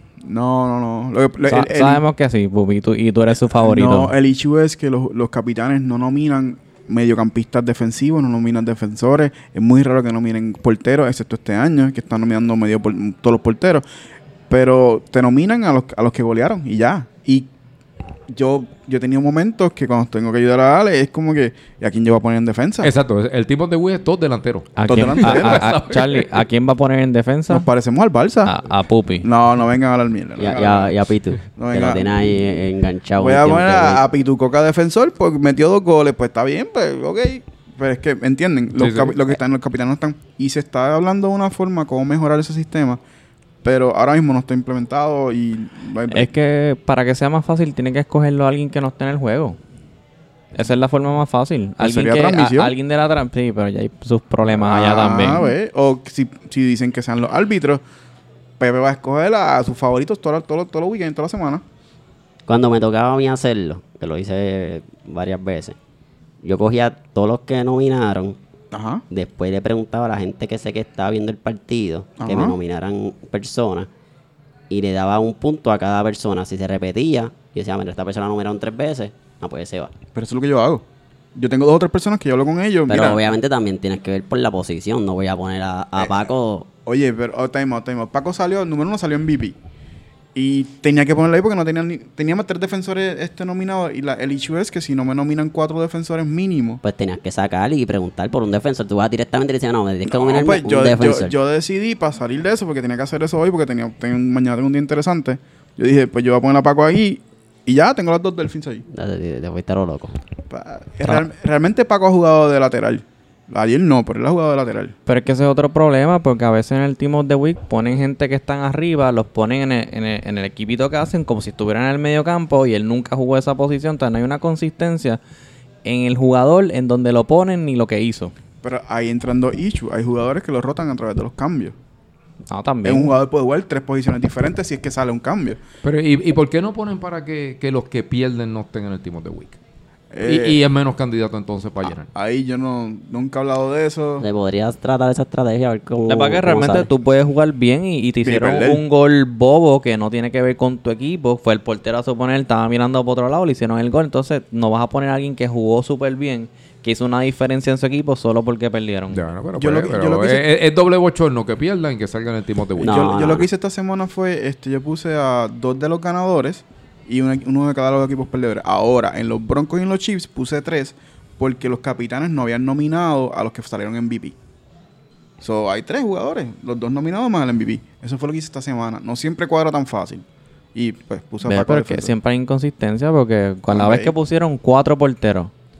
No, no, no. Lo que- lo- Sa- el- el- sabemos que sí, Bubi, y tú, y tú eres su favorito. No, el issue es que los, los capitanes no nominan mediocampistas defensivos, no nominan defensores. Es muy raro que nominen porteros, excepto este año, que están nominando medio por- todos los porteros. Pero te nominan a los, a los que golearon y ya. Y yo, yo he tenido momentos que cuando tengo que ayudar a Ale, es como que, ¿y a quién yo voy a poner en defensa? Exacto, el tipo de Wii es todos delanteros. ¿A Dos quién, a, delanteros. a- a- Charlie, ¿a quién va a poner en defensa? Nos parecemos al Barça. A, a Pupi. No, no vengan a hablar mierda. no Ya, vengan a ya, hablar. ya, Pitu. No, que venga. lo tiene ahí eh, enganchado. Voy en a el poner tiempo de- a, a Pitucoca defensor porque metió dos goles. Pues está bien, pues, ok. Pero es que, ¿entienden? Los Sí, sí. capi- Lo que están, los capitanes no están. Y se está hablando de una forma cómo mejorar ese sistema. Pero ahora mismo no está implementado y... Es que para que sea más fácil, tiene que escogerlo a alguien que no esté en el juego. Esa es la forma más fácil. Pues Alguien, sería que, a- transmisión. alguien de la transmisión. Sí, pero ya hay sus problemas allá Ah, también. ve. O si, si dicen que sean los árbitros, Pepe va a escoger a sus favoritos todos los todos los- todos los weekends, toda la semana. Cuando me tocaba a mí hacerlo, que lo hice varias veces, yo cogía todos los que nominaron, Ajá. después le preguntaba a la gente que sé que estaba viendo el partido, que me Ajá. nominaran personas, y le daba un punto a cada persona. Si se repetía, yo decía, mira, esta persona nominaron tres veces, no, pues se va. Pero eso es lo que yo hago. Yo tengo dos o tres personas que yo hablo con ellos. Pero mira, obviamente también tienes que ver por la posición, no voy a poner a, Eh. a Paco... Oye, pero oh, time out, time out. Paco salió, el número uno salió en VP. Y tenía que ponerlo ahí porque no tenía ni, teníamos tres defensores este nominado. Y la, el issue es que si no me nominan cuatro defensores mínimo. Pues tenías que sacar y preguntar por un defensor. Tú vas directamente y le dices, no, me tienes que No, nominar pues, un yo, yo- defensor. yo decidí para salir de eso porque tenía que hacer eso hoy porque tenía, tenía un- mañana tengo un día interesante. Yo dije, pues yo voy a poner a Paco aquí Y ya tengo las dos delfins ahí. Te- Te te fuiste a lo loco. Pa- Ah. real- realmente Paco ha jugado de lateral. Ayer no, pero él ha jugado de lateral. Pero es que ese es otro problema, porque a veces en el Team of the Week ponen gente que están arriba, los ponen en el, en el- en el equipito que hacen como si estuvieran en el medio campo y él nunca jugó esa posición. Entonces no hay una consistencia en el jugador, en donde lo ponen ni lo que hizo. Pero ahí entrando Ichu, hay jugadores que lo rotan a través de los cambios. No, Es un también. jugador puede jugar tres posiciones diferentes si es que sale un cambio. Pero, ¿y, y por qué no ponen para que, que los que pierden no estén en el Team of the Week? Eh, Ah. y, y es menos candidato entonces para llenar. Ahí yo no nunca he hablado de eso. Le podrías tratar esa estrategia a ver cómo. La verdad que cómo realmente sale. tú puedes jugar bien y, y te Y hicieron perder. un gol bobo que no tiene que ver con tu equipo. Fue el portero a suponer, estaba mirando por otro lado, le hicieron el gol. Entonces no vas a poner a alguien que jugó súper bien, que hizo una diferencia en su equipo solo porque perdieron. Ya, no, pero Yo lo pues, que- yo pero lo que hice- es, es doble bochorno que pierdan y que salgan en el Team of the Week. No, yo, yo no, lo no. que hice esta semana fue, este, yo puse a dos de los ganadores y uno, uno de cada los equipos perdedores. Ahora, en los Broncos y en los Chiefs puse tres porque los capitanes no habían nominado a los que salieron en MVP. So, hay tres jugadores, los dos nominados más el MVP. Eso fue lo que hice esta semana. No siempre cuadra tan fácil. Y pues puse a Ve, Paco pero es que defensor. siempre hay inconsistencia porque con la Pues Hombre, vez que y- pusieron cuatro porteros.